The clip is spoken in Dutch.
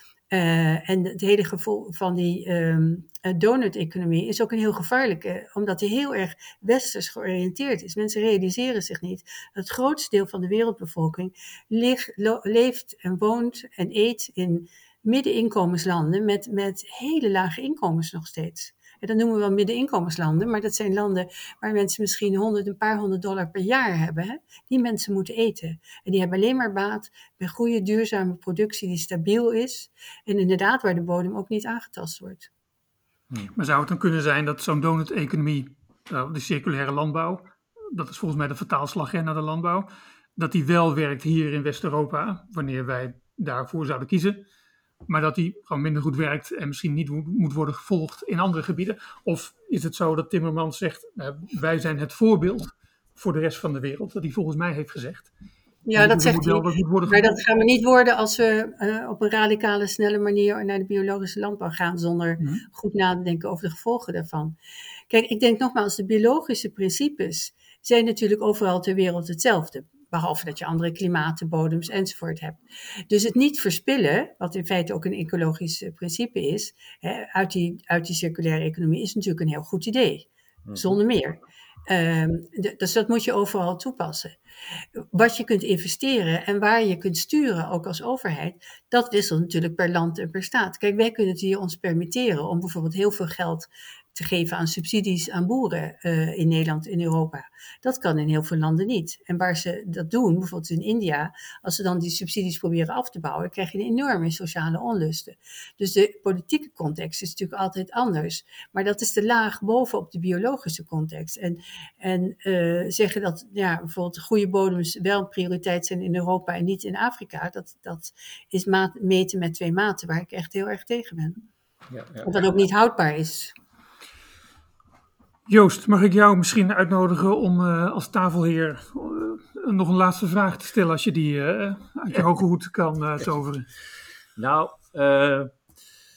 eh, en het hele gevoel van die eh, donut-economie is ook een heel gevaarlijke, omdat die heel erg westers georiënteerd is. Mensen realiseren zich niet dat het grootste deel van de wereldbevolking leeft en woont en eet in middeninkomenslanden met, met hele lage inkomens nog steeds. En dat noemen we wel middeninkomenslanden, maar dat zijn landen waar mensen misschien honderd, een paar honderd dollar per jaar hebben. Hè? Die mensen moeten eten. En die hebben alleen maar baat bij goede, duurzame productie die stabiel is. En inderdaad, waar de bodem ook niet aangetast wordt. Maar zou het dan kunnen zijn dat zo'n donut-economie, nou, de circulaire landbouw, dat is volgens mij de vertaalslag hè, naar de landbouw, dat die wel werkt hier in West-Europa, wanneer wij daarvoor zouden kiezen, maar dat die gewoon minder goed werkt en misschien niet moet worden gevolgd in andere gebieden? Of is het zo dat Timmermans zegt, nou, wij zijn het voorbeeld voor de rest van de wereld, dat hij volgens mij heeft gezegd. Ja, En dat zegt hij. dat Maar dat gaan we niet worden als we eh, op een radicale, snelle manier naar de biologische landbouw gaan zonder Mhm. goed na te denken over de gevolgen daarvan. Kijk, ik denk nogmaals, de biologische principes zijn natuurlijk overal ter wereld hetzelfde. Behalve dat je andere klimaten, bodems enzovoort hebt. Dus het niet verspillen, wat in feite ook een ecologisch eh, principe is, hè, uit, die, uit die circulaire economie, is natuurlijk een heel goed idee. Zonder meer. Ehm, dus dat moet je overal toepassen. Wat je kunt investeren en waar je kunt sturen, ook als overheid, dat wisselt natuurlijk per land en per staat. Kijk, wij kunnen het hier ons permitteren om bijvoorbeeld heel veel geld te geven aan subsidies aan boeren eh, in Nederland, in Europa. Dat kan in heel veel landen niet. En waar ze dat doen, bijvoorbeeld in India, als ze dan die subsidies proberen af te bouwen, krijg je een enorme sociale onlusten. Dus de politieke context is natuurlijk altijd anders. Maar dat is de laag bovenop de biologische context. En, en eh, zeggen dat ja, bijvoorbeeld goede bodems wel een prioriteit zijn in Europa en niet in Afrika, dat, dat is maat, meten met twee maten, waar ik echt heel erg tegen ben. Ja, ja. Wat dan ook niet houdbaar is. Joost, mag ik jou misschien uitnodigen om eh, als tafelheer eh, nog een laatste vraag te stellen als je die eh, uit je hoge hoed kan toveren? Nou,